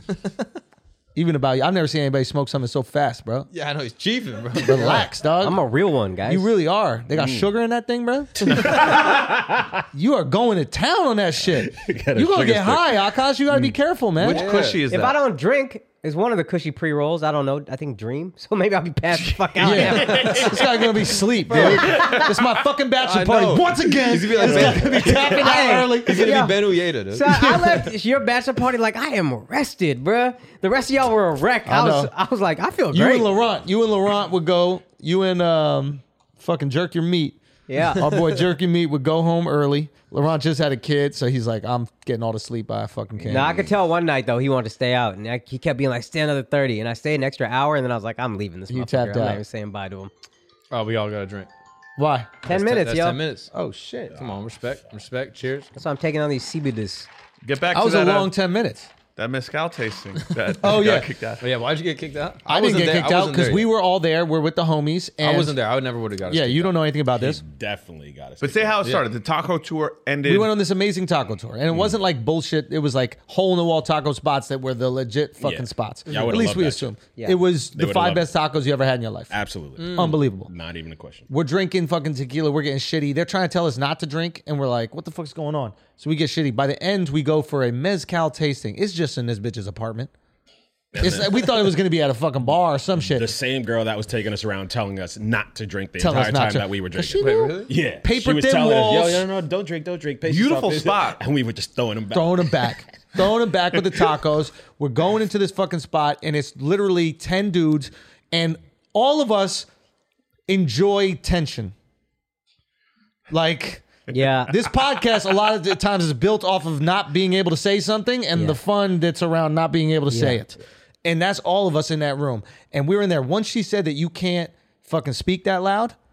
even about you. I've never seen anybody smoke something so fast, bro. yeah, I know he's chiefing, bro. Relax, dog. I'm a real one, guys. you really are. They got sugar in that thing, bro. you are going to town on that shit. got a You're gonna sugar get high, Akash. You gotta be careful, man. Which cushy is if I that? don't drink, it's one of the cushy pre rolls. I don't know. I think Dream. So maybe I'll be passed the fuck out. Yeah. this guy gonna be sleep, dude. It's my fucking bachelor I party know. once again. He's gonna be this guy like, man. gonna be tapping Hey. out early. He's gonna Yeah. be Ben Uyeda, dude. So I left your bachelor party like I am arrested, bruh. The rest of y'all were a wreck. I, I was, know. I was like, I feel You great. and Laurent, you and Laurent would go. You and um, fucking jerk your meat. yeah, Our boy jerk your meat would go home early. Laurent just had a kid, so he's like, I'm getting all the sleep I fucking can. No, I could tell one night though he wanted to stay out, and I, he kept being like, "Stay another 30. and I stayed an extra hour, and then I was like, "I'm leaving this." You motherfucker. tapped I'm out. not even saying bye to him. Oh, we all got a drink. Why? Ten minutes, that's yo. ten minutes. Oh shit! Come on, respect, respect. Cheers. So I'm taking on these CBDs. Get back I to was that, a long uh, ten minutes. that mezcal tasting. That Oh, you got yeah. kicked out. Oh, yeah, why'd you get kicked out? I, didn't wasn't get there. kicked I out wasn't because there we yet. were all there. We're with the homies. And I wasn't there. I would never would have got. us Yeah, kicked you out. don't know anything about this. Definitely got it. But say how it started. The taco tour ended. We went on this amazing taco tour, and it wasn't like bullshit. It was like hole in the wall taco spots that were the legit fucking Yeah. spots. Yeah, I At would've least loved we that assume Yeah. it was the would've five loved best tacos you ever had in your life. Absolutely. Mm. Unbelievable. Not even a question. We're drinking fucking tequila. We're getting shitty. They're trying to tell us not to drink, and we're like, "What the fuck's going on?" So we get shitty. By the end, we go for a mezcal tasting. It's just in this bitch's apartment. It's, we thought it was going to be at a fucking bar or some shit. The same girl that was taking us around telling us not to drink the Tell us entire not time to- that we were 'Cause drinking. She knew. really? yeah. Paper she was thin telling walls. us, yo, no, no, don't drink, don't drink. Pace Beautiful yourself." spot. And we were just throwing them back. throwing them back, throwing them back with the tacos. We're going into this fucking spot, and it's literally ten dudes, and all of us enjoy tension. Like Yeah. this podcast, a lot of the times is built off of not being able to say something and Yeah. the fun that's around not being able to say Yeah. it. And that's all of us in that room. And we were in there. Once she said that you can't fucking speak that loud,